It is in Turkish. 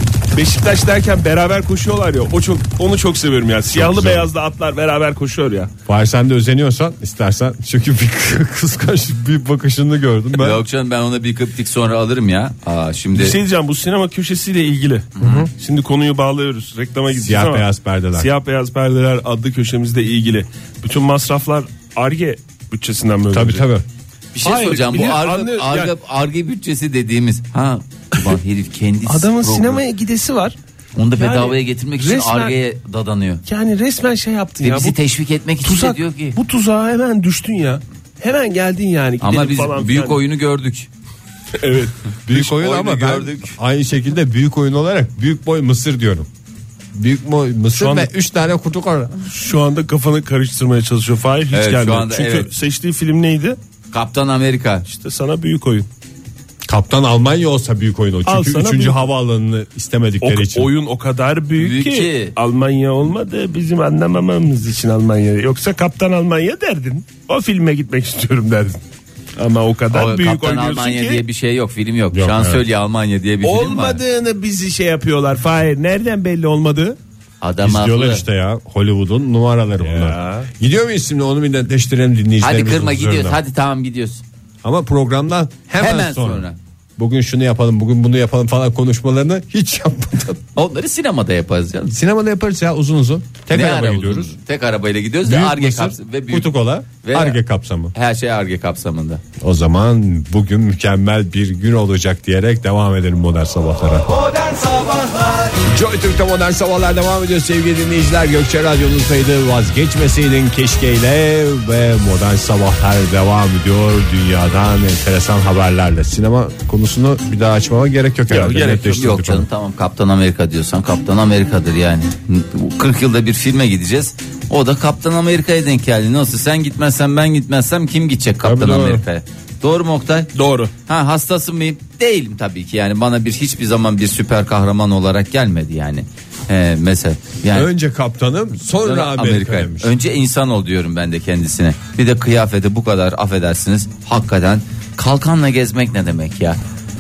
Beşiktaş derken beraber koşuyorlar ya. O çok onu çok seviyorum ya. Siyahlı güzel. beyazlı atlar beraber koşuyor ya. Fahir sen de özeniyorsan istersen çünkü bir kıskanç bir bakışını gördüm ben. Yok canım ben ona bir kıptik sonra alırım ya. Aa şimdi Bir şey diyeceğim bu sinema köşesiyle ilgili. Şimdi konuyu bağlıyoruz. Reklama gideceğiz Siyah ama- beyaz perdeler. Siyah beyaz perdeler adlı köşemizle ilgili. Bütün masraflar ARGE bütçesinden mi Tabii ödenecek? tabii. bir şey Hayır, soracağım. Bu bilir- arga, anlıyor- arga, yani- arga bütçesi dediğimiz ha ulan herif kendi Adamın programı. sinemaya gidesi var. onu da Yani bedavaya getirmek için resmen- argaya dadanıyor. Yani resmen şey yaptın Ve ya. bizi Bu teşvik etmek için de tuzak, diyor ki. bu tuzağa hemen düştün ya. Hemen geldin yani. Gidelim Ama biz falan büyük filan. oyunu gördük. Evet. Büyük oyun oyunu ama gördük. ben aynı şekilde büyük oyun olarak büyük boy mısır diyorum. Büyük boy mısır Şu anda- ve 3 tane kutu var. Şu anda kafanı karıştırmaya çalışıyor. Fahir hiç Evet, şu gelmiyor. anda Çünkü evet. seçtiği film neydi? Kaptan Amerika. İşte sana büyük oyun. Kaptan Almanya olsa büyük oyun o. Al Çünkü sana 3. büyük- havaalanını O, istemedikleri için. oyun o kadar büyük, Büyük ki, ki. Almanya olmadı bizim anlamamamız için Almanya. Yoksa Kaptan Almanya derdin. O filme gitmek istiyorum derdin. Ama o kadar O büyük Kaptan oynuyorsun Almanya ki diye bir şey yok film yok. Yok, Şansölye Almanya diye bir film var. olmadığını bizi şey yapıyorlar. Fahir nereden belli olmadı? Adam İzliyorlar haklı. işte ya Hollywood'un numaraları bunlar. Gidiyor muyuz şimdi onu bir netleştirelim dinleyicilerimiz Hadi kırma huzuruna. gidiyoruz. Hadi tamam gidiyoruz. Ama programdan hemen, Hemen sonra. sonra. Bugün şunu yapalım bugün bunu yapalım falan konuşmalarını hiç yapmadan. Onları sinemada yaparız canım. Sinemada yaparız ya uzun uzun. Tek Ne araba ara gidiyoruz. uzun? Tek arabayla gidiyoruz ve Büyük arge mısır, kapsamında. Ve büyük- kutu kola, ve- arge kapsamı. Her şey arge kapsamında. O zaman bugün mükemmel bir gün olacak diyerek devam edelim modern sabahlara. Joy Türk'te modern sabahlar devam ediyor sevgili dinleyiciler. Gökçe Radyo'nuzdaydı vazgeçmeseydin keşkeyle ve modern sabahlar devam ediyor. Dünyadan enteresan haberlerle. Sinema konusunu bir daha açmama gerek yok herhalde. gerek yok. Netleştirdik onu. Yok canım tamam Kaptan Amerika diyorsan Kaptan Amerika'dır yani. 40 yılda bir filme gideceğiz. O da Kaptan Amerika'ya denk geldi. Nasıl sen gitmezsen ben gitmezsem kim gidecek Kaptan Tabii doğru. Amerika'ya? Doğru mu Oktay? Doğru. Ha hastası mıyım? Değilim tabii ki yani bana bir hiçbir zaman bir süper kahraman olarak gelmedi yani. Ee, mesela yani Önce kaptanım sonra Amerika'ymış. Önce insan ol diyorum ben de kendisine. Bir de kıyafeti bu kadar affedersiniz. Hakikaten kalkanla gezmek ne demek ya?